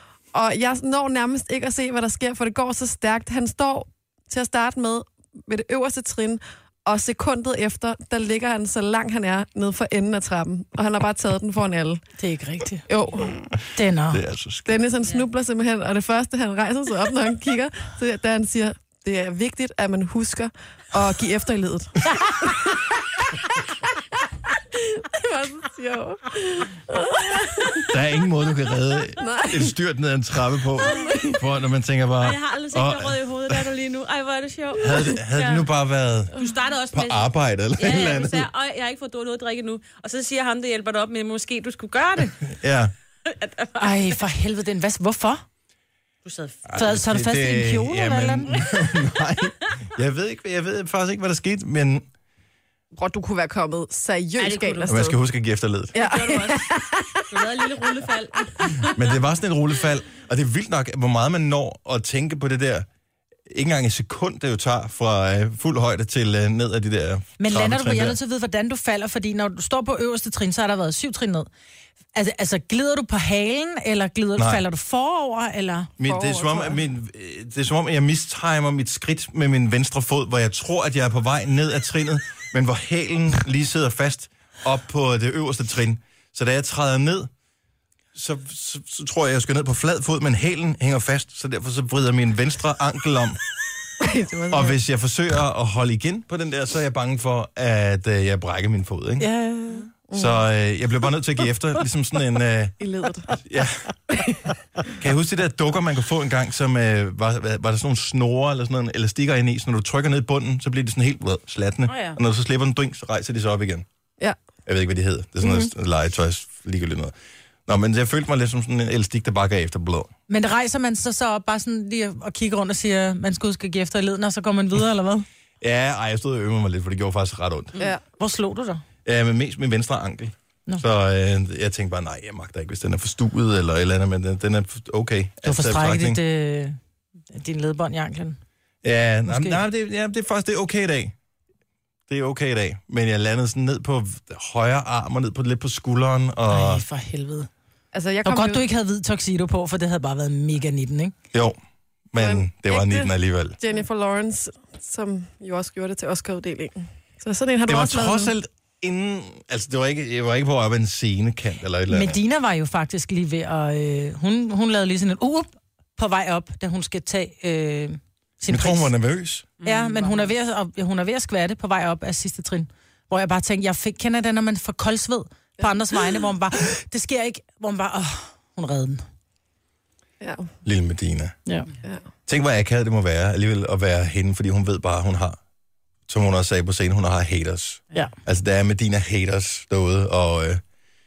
Og jeg når nærmest ikke at se, hvad der sker, for det går så stærkt. Han står til at starte med ved det øverste trin, og sekundet efter, der ligger han så langt han er nede for enden af trappen. Og han har bare taget den foran alle. Det er ikke rigtigt. Jo, Det er nok. Det er så sk- Dennis han snubler simpelthen, og det første, han rejser sig op, når han kigger, så er, da han siger, det er vigtigt, at man husker at give efter i ledet. det var så sjovt. Der er ingen måde, du kan redde et styrt ned ad en trappe på, hvor, når man tænker bare... Jeg har aldrig set "Åh, dig rød i hovedet, der er du lige nu. Ej, hvor er det sjovt. havde, det- havde det nu bare været Du startede også på med... arbejde eller Ja, et eller ja, du andet? sagde, "Øj, jeg har ikke fået noget at drikke nu. Og så siger ham, det hjælper dig op med, måske du skulle gøre det. Ja. Ej, for helvede, den vask. Hvorfor? Du sad Så, så er du fast i en kjole eller et eller andet? nej, jeg ved, ikke, jeg ved faktisk ikke, hvad der skete, men Bror, du kunne være kommet Ja, seriøst det kunne galt du. man afsted. skal huske at give efterledet. Ja. du også. Du lavede et lille rullefald. Men det var sådan et rullefald, og det er vildt nok, hvor meget man når at tænke på det der. Ikke engang et sekund, det jo tager fra øh, fuld højde til øh, ned af de der Men lander du på, trappetrin jeg er der. nødt til at vide, hvordan du falder, fordi når du står på øverste trin, så har der været syv trin ned. Altså, altså glider du på halen, eller glider du, Nej. falder du forover, eller... Min, det, er som om, at min, øh, det er som om, at jeg mistimer mit skridt med min venstre fod, hvor jeg tror, at jeg er på vej ned ad trinet, men hvor hælen lige sidder fast op på det øverste trin. Så da jeg træder ned, så, så, så tror jeg, jeg skal ned på flad fod, men hælen hænger fast, så derfor så vrider min venstre ankel om. Og hvis jeg forsøger at holde igen på den der, så er jeg bange for, at øh, jeg brækker min fod. Ikke? Ja, Så øh, jeg bliver bare nødt til at give efter, ligesom sådan en... Øh, I ledet. Ja. Kan jeg huske de der dukker, man kunne få en gang, som øh, var, var, var der sådan nogle snore eller sådan noget, eller stikker ind i, så når du trykker ned i bunden, så bliver de sådan helt øh, slattende. Åh, ja. Og når du så slipper en drink, så rejser de sig op igen. Ja. Jeg ved ikke, hvad de hedder. Det er sådan Mhm. mm-hmm. noget legetøj, ligegyldigt noget. Nå, men jeg følte mig lidt som sådan en elastik, der bare gav efter blå. Men rejser man så, så op bare sådan lige og kigger rundt og siger, man skal huske at give efter i leden, og så går man videre, eller hvad? Ja, ej, jeg stod og øvede mig lidt, for det gjorde faktisk ret ondt. ja. Hvor slog du dig? Ja, men mest min venstre ankel. Nå. Så øh, jeg tænkte bare, nej, jeg magter ikke, hvis den er forstuet eller et eller andet, men den, den er okay. Du har Altså, forstrækket betragtning. dit, øh, din ledbånd i anklen. Ja, nej, Måske. nej det, ja, det er faktisk det er okay i dag. Det er okay i dag. Men jeg landede sådan ned på højre arm og ned på, lidt på skulderen. Og, Ej, for helvede. Altså, jeg Det var kom godt, jo- du ikke havde hvid tuxedo på, for det havde bare været mega 19, ikke? jo, men Men det var ægte. 19 alligevel. Jennifer Lawrence, som jo også gjorde det til Oscar-uddelingen. Så sådan en har du Det var også lavet trods nu. alt inden... Altså, det var ikke, jeg var ikke på op ad en scenekant eller et eller andet. Medina var jo faktisk lige ved at... Øh, hun, hun lavede lige sådan et uh, på vej op, da hun skal tage øh, sin Jeg tror, pris. hun var nervøs. Ja, men hun er, ved at, og hun er ved at skvatte på vej op af sidste trin. Hvor jeg bare tænkte, jeg fik, kender den, når man får koldsved på andres vegne, hvor man bare, det sker ikke, hvor man bare, åh, hun redde den. Ja. Lille Medina. Ja. Tænk, hvor akavet det må være alligevel at være hende, fordi hun ved bare, hun har... Som hun også sagde på scenen, hun har haters. ja. Altså, der er Medina haters derude, og, øh,